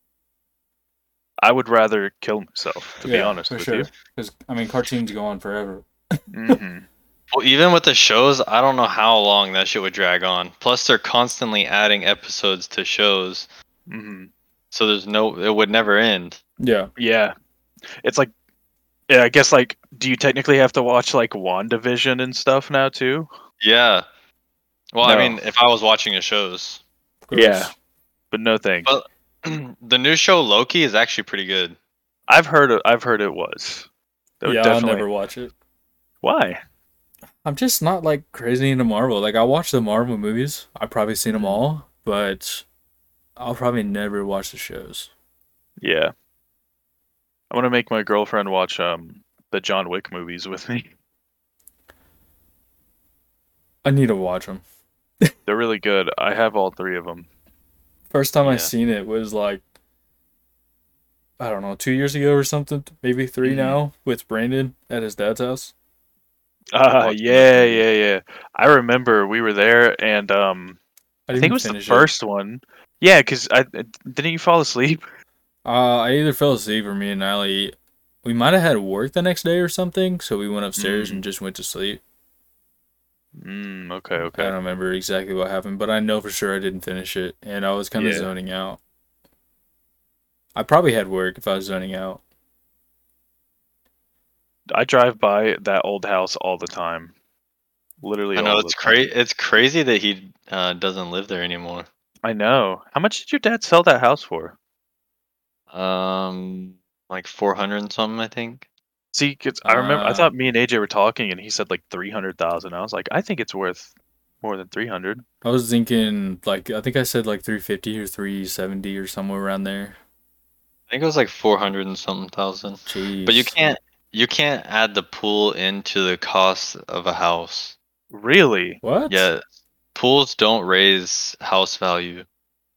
I would rather kill myself, to be honest for with sure. you. Because I mean, cartoons go on forever. hmm Well, even with the shows, I don't know how long that shit would drag on. Plus, they're constantly adding episodes to shows, hmm so there's no, it would never end. Yeah. Yeah, it's like, yeah, I guess like, do you technically have to watch like Wandavision and stuff now too? Yeah. Well, I mean, if I was watching the shows. Yeah. But no thanks. But- the new show Loki is actually pretty good. I've heard it. I've heard it was. That would yeah, I'll definitely- never watch it. Why? I'm just not like crazy into Marvel. Like I watch the Marvel movies. I've probably seen them all, but I'll probably never watch the shows. Yeah. I want to make my girlfriend watch um the John Wick movies with me. I need to watch them. They're really good. I have all three of them. First time I seen it was like I don't know, two years ago or something, maybe 3 Mhm. now, with Brandon at his dad's house. Ah, watching yeah, yeah, yeah. I remember we were there, and um, I, I think it was the finish first one. Yeah, because I didn't you fall asleep? Uh, I either fell asleep or me and Allie, we might have had work the next day or something, so we went upstairs Mm. and just went to sleep. Mm, okay, okay. I don't remember exactly what happened, but I know for sure I didn't finish it, and I was kind of Yeah. zoning out. I probably had work if I was zoning out. I drive by that old house all the time. Literally, I know all it's crazy. It's crazy that he uh, doesn't live there anymore. I know. How much did your dad sell that house for? Um, like four hundred and something, I think. See, 'cause I remember I Ah. thought me and AJ were talking, and he said like three hundred thousand. I was like, I think it's worth more than three hundred. I was thinking like I think I said like 350 or 370 or somewhere around there. I think it was like four hundred and something thousand. Jeez. But you can't, you can't add the pool into the cost of a house. Really? What? Yeah, pools don't raise house value.